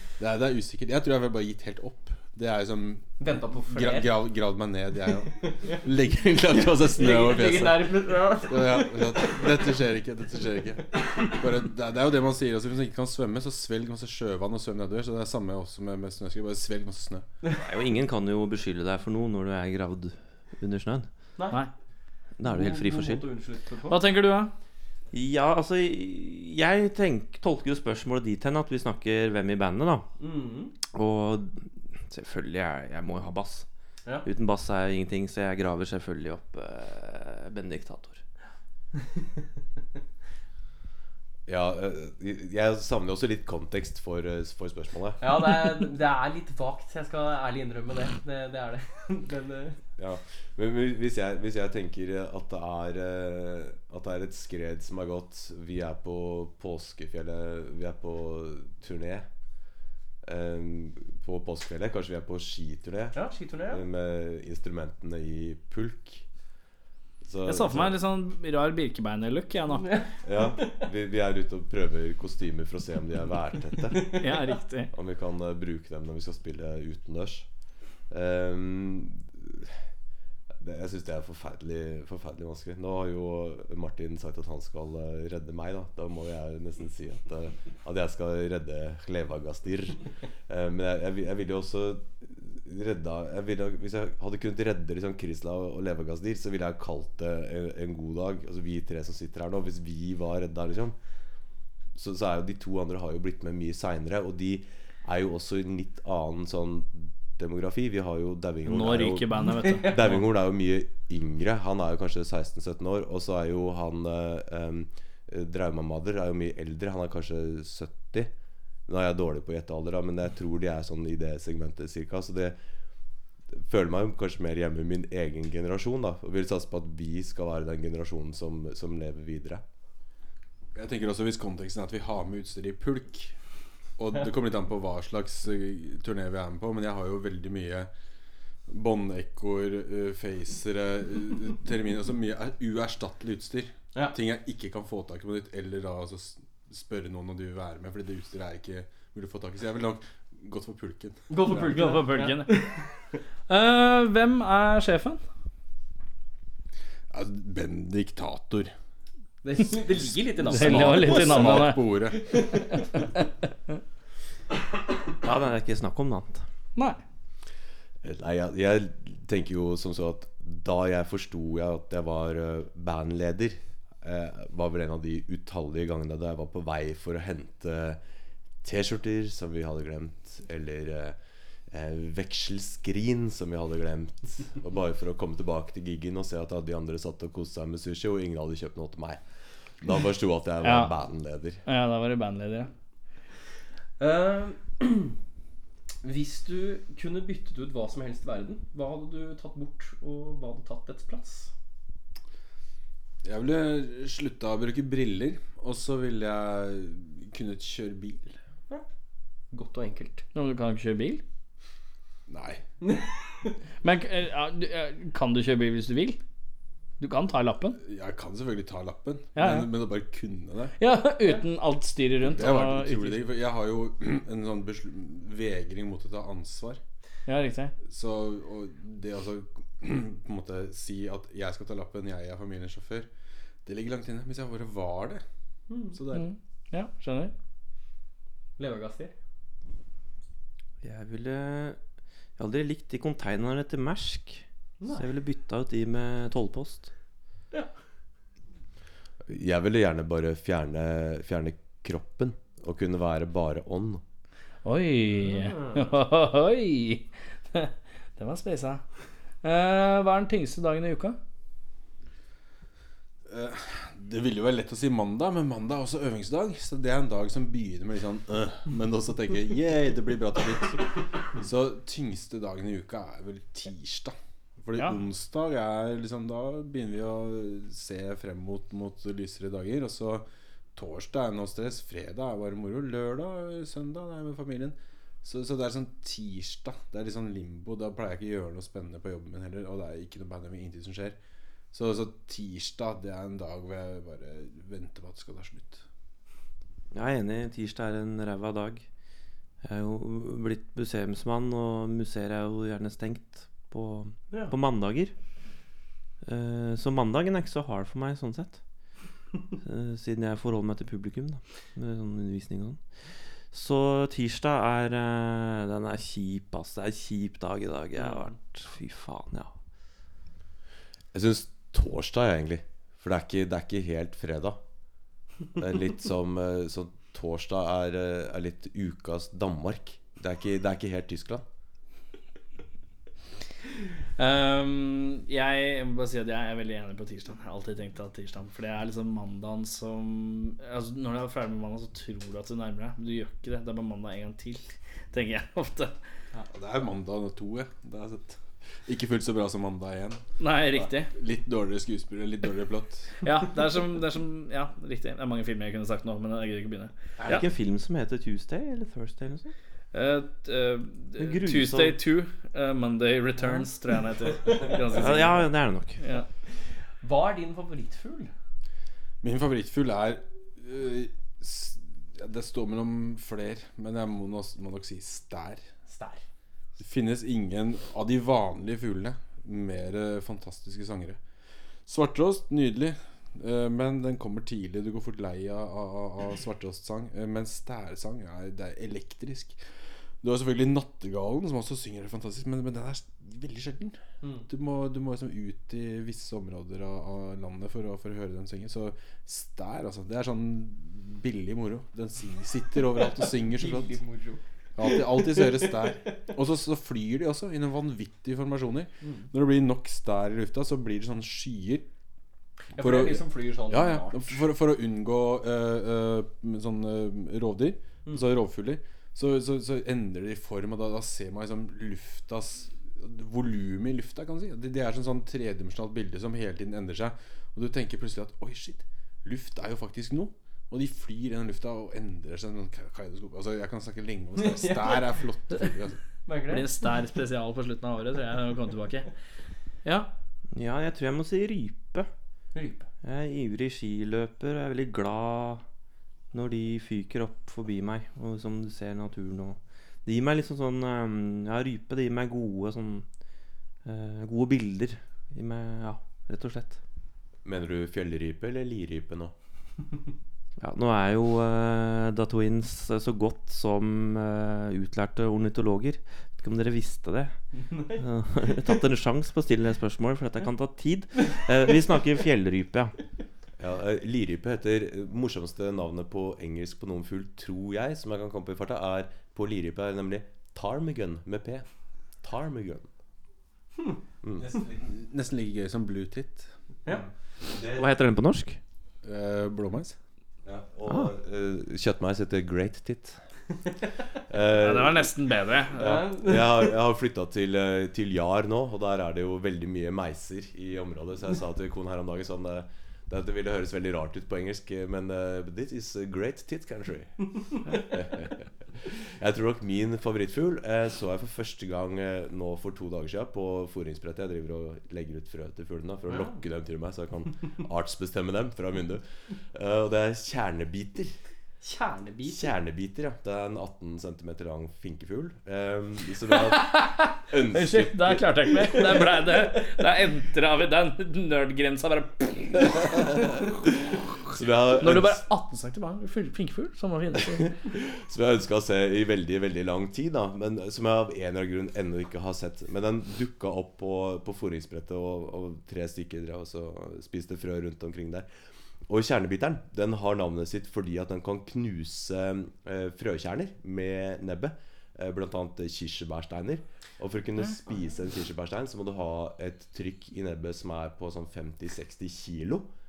Det er, det er usikkert. Jeg tror jeg ville bare gitt helt opp. Det er liksom Venta på gra, flere. grav, Gravd meg ned, jeg òg. Legger på seg snø over fjeset. ja. Ja, dette skjer ikke. Dette skjer ikke Bare, det, er, det er jo det man sier Altså, Hvis man ikke kan svømme, så svelg masse sjøvann og svøm nedover. Så det er samme også med, med snøskred. Bare svelg masse snø. Nei, og ingen kan jo beskylde deg for noe når du er gravd under snøen. Nei. Da er du helt fri for skyld. Hva tenker du, da? Ja, altså Jeg tenk, tolker jo spørsmålet dit hen at vi snakker hvem i bandet, da. Mhm. Og selvfølgelig, jeg, jeg må jo ha bass. Ja. Uten bass er jeg ingenting, så jeg graver selvfølgelig opp uh, Benediktator. Ja, eh, jeg savner også litt kontekst for, eh, for spørsmålet. Ja, det er, det er litt vagt. Jeg skal ærlig innrømme det. Det, det er det. Men, uh... Ja, men hvis jeg, hvis jeg tenker at det er eh, At det er et skred som er gått Vi er på påskefjellet Vi er på turné eh, På påskefjellet Kanskje vi er på skiturné ja, skiturné. Ja. Med instrumentene i pulk Så- Jeg så for meg en litt sånn rar birkebeinerlook, jeg nå. Ja, vi, vi er ute og prøver kostymer For å se om de er værtette Ja, riktig. Om vi kan uh, bruke dem når vi skal spille utendørs. Ehm, det, jeg syns det er forferdelig, forferdelig vanskelig. Nå har jo Martin sagt at han skal eh, redde meg. Da Da må jeg nesten si at, eh, at jeg skal redde Hlevagastir. Eh, men jeg, jeg, jeg ville jo også redda jeg ville, Hvis jeg hadde kunnet redde liksom Krisla og Levagastir, så ville jeg kalt det en, en god dag. Altså Vi tre som sitter her nå. Hvis vi var redda, liksom så, så er jo de to andre har jo blitt med mye seinere, og de er jo også i en litt annen sånn demografi. Vi har jo Dauinghorn Nå er ryker bandet, vet du. Dauinghorn er jo mye yngre. Han er jo kanskje 16-17 år. Og så er jo han uh, um, Draumamader er jo mye eldre. Han er kanskje 70. Nå er jeg dårlig på å gjette alder, da, men jeg tror de er sånn i det segmentet cirka. Så det føler meg jo kanskje mer hjemme i min egen generasjon. da Og vil satse på at vi skal være den generasjonen som, som lever videre. Jeg tenker også Hvis konteksten er at vi har med utstyr i pulk Og det kommer litt an på hva slags eh, turné vi er med på, men jeg har jo veldig mye båndekkoer, facere, uh, terminer Altså mye er- uerstattelig utstyr. Ja. Ting jeg ikke kan få tak i på nytt, eller da altså spørre noen om de vil være med, Fordi det utstyret er ikke mulig å få tak i. Så jeg vil nok gått for pulken. Gått for pulken. Gå for pulken. uh, hvem er sjefen? Ja, Bendiktator. Det, det ligger litt i Det navnet. Smak på ordet. Ja, det er ikke snakk om noe annet. Nei. Nei, jeg, jeg tenker jo som så at da jeg forsto jeg at jeg var eh, bandleder, eh, var vel en av de utallige gangene da jeg var på vei for å hente T-skjorter som vi hadde glemt, eller eh, eh, vekselskrin som vi hadde glemt. Og bare for å komme tilbake til giggen og se at de andre satt og koste seg med sushi, og ingen hadde kjøpt noe til meg. Da forsto jeg at jeg var Ja. bandleder. Ja, da var du bandleder, ja. Uh, Hvis du kunne byttet ut hva som helst i verden, hva hadde du tatt bort, og hva hadde tatt dets plass? Jeg ville slutta å bruke briller, og så ville jeg kunnet kjøre bil. Ja. Godt og enkelt. Nå, du kan ikke kjøre bil? Nei. Men eh, ja, du, eh, kan du kjøre bil hvis du vil? Du kan ta lappen. Jeg kan selvfølgelig ta lappen, Ja, ja. Men, men å bare kunne det Ja, uten alt styret rundt. Det har vært utrolig digg. Jeg har jo en sånn vegring mot å ta ansvar. Ja, riktig. Så og det å altså, på en måte si at jeg skal ta lappen, jeg er familiens sjåfør, det ligger langt inne. Hvis jeg bare var det. Så deilig. Mm. Ja, skjønner. Levegasser. Jeg ville Jeg har aldri likt de konteinerne til Mersk. Nei. Så jeg ville bytta ut de med tollpost. Jeg ville gjerne bare fjerne, fjerne kroppen og kunne være bare ånd. Oi. Oi. Den var speisa. Eh, hva er den tyngste dagen i uka? Det ville jo være lett å si mandag, men mandag er også øvingsdag. Så det er en dag som begynner med litt sånn øh, Men også tenker yeah, det blir bra til slutt. Så tyngste dagen i uka er vel tirsdag. Fordi Ja. onsdag er liksom Da begynner vi å se frem mot, mot lysere dager. Og så torsdag er noe stress. Fredag er bare moro. Lørdag, søndag er med familien. Så, så det er sånn tirsdag. Det er litt sånn limbo. Da pleier jeg ikke å gjøre noe spennende på jobben min heller. Og det er ikke noe pandemi, ingenting som skjer. Så, så tirsdag det er en dag hvor jeg bare venter på at det skal ta slutt. Jeg er enig. Tirsdag er en ræva dag. Jeg er jo blitt museumsmann, og museer er jo gjerne stengt på, Ja. på mandager. Uh, så mandagen er ikke så hard for meg sånn sett. Uh, siden jeg forholder meg til publikum, da. Med sånn undervisning og sånn. Så tirsdag er uh, Den er kjip, ass. Det er en kjip dag i dag. Jeg har vært Fy faen, ja. Jeg syns torsdag, jeg, egentlig. For det er, ikke, det er ikke helt fredag. Det er litt som sånn Torsdag er, er litt ukas Danmark. Det er ikke, det er ikke helt Tyskland. Ehm, jeg, må bare si at jeg er veldig enig på tirsdag. Jeg har alltid tenkt at tirsdag For det er liksom mandagen som altså Når du er ferdig med mandag, så tror du at du nærmer deg. Men du gjør ikke det. Det er bare mandag en gang til, tenker jeg ofte. Ja, det er mandag to, ja. Det er sett. Ikke fullt så bra som mandag igjen. Nei, riktig. Litt dårligere skuespillere, litt dårligere plott. Ja, det er som, det er som Ja, riktig. Det er mange filmer jeg kunne sagt nå, men jeg gidder ikke å begynne. Er det ikke en film som heter Tuesday eller Thursday eller noe sånt? Eh, eh, er grusom. Tuesday 2, uh, Monday Returns, tror jeg den heter. Ja, det er det nok. Ja. Hva er din favorittfugl? Min favorittfugl er Det står mellom flere, men jeg må, nok, må nok si stær. Stær. Det finnes ingen av de vanlige fuglene mer fantastiske sangere. Svarttrost, nydelig. Men den kommer tidlig. Du går fort lei av, av, av svarttrostsang. øh, Men stærsang er, det er elektrisk. Du har selvfølgelig Nattergalen, som også synger helt fantastisk, men, men den er veldig sjelden. Du må, du må liksom ut i visse områder av, av landet for å, for å høre den synge. Så stær, altså. Det er sånn billig moro. Den sitter overalt og synger så flott. Alltid, alltid så høres stær. Og så, så flyr de også i noen vanvittige formasjoner. Når det blir nok stær i lufta, så blir det sånne skyer. Ja, for for, å, liksom sånn ja, ja. For, for å unngå uh, uh, sånn rovdyr, altså rovfugler, så, så, så endrer de form, og da, da ser man liksom luftas volumet i lufta, kan man si. Det, det er sånn, sånn tredimensjonalt bilde som hele tiden endrer seg. Og du tenker plutselig at oi, shit, luft er jo faktisk noe. Og de flyr gjennom lufta og endrer seg. Altså, jeg kan snakke lenge om stær. Stær er flotte fugler. Altså. Det blir en stær spesial på slutten av året, tror jeg. Når vi kommer tilbake. Ja. Ja, jeg tror jeg må si rype. Rype. Jeg er ivrig skiløper og er veldig glad når de fyker opp forbi meg, og som du ser naturen og Det gir meg liksom sånn um, Ja, rype det gir meg gode sånn uh, Gode bilder. Det Gir meg, ja, rett og slett. Mener du fjellrype eller lirype nå? Ja, nå er jo uh, Datwins eh, så godt som uh, utlærte ornitologer. Vet ikke om dere visste det. Jeg har tatt en sjanse på å stille det spørsmålet, for dette kan ta tid. Uh, vi snakker fjellrype, ja. Ja, eh, Lirype heter eh, morsomste navnet på engelsk på noen fugl, tror jeg, som jeg kan komme på i farta, er på lirype er nemlig tarmigan med p. Ptarmigan. Nesten like gøy som blue tit. Hva heter den på norsk? Uh, blåmeis. Ja, og eh, kjøttmeis heter great tit. uh, Ja, det var nesten bedre. ja. Jeg har, jeg har flytta til, eh, til Jar nå, og der er det jo veldig mye meiser i området. Så jeg sa til kona her om dagen sånn eh, det, det ville høres veldig rart ut på engelsk, eh, men uh, This is a great tit country. jeg tror nok min favorittfugl eh, så jeg for første gang eh, nå for to dager siden på fôringsbrettet. Jeg driver og legger ut frø til fuglene for å lokke dem til meg, så jeg kan artsbestemme dem fra vinduet. Og det er kjernebiter. Kjernebit. Kjernebiter, ja. Det er en 18 cm lang finkefugl. Um, så har Unnskyld, der klarte jeg ikke mer. Der ble det Der entra vi den nerdgrensa bare så vi har Når du bare 18 cm lang finkefugl, som var fint. Som jeg ønska å se i veldig veldig lang tid, da men som jeg av en eller annen grunn ennå ikke har sett. Men den dukka opp på, på foringsbrettet, og, og tre stykker drev og spiste frø rundt omkring der. Og kjernebiteren den har navnet sitt fordi at den kan knuse eh, frøkjerner med nebbet. Eh, annet kirsebærsteiner. Og for å kunne spise en kirsebærstein, så må du ha et trykk i nebbet som er på sånn 50-60 kilo.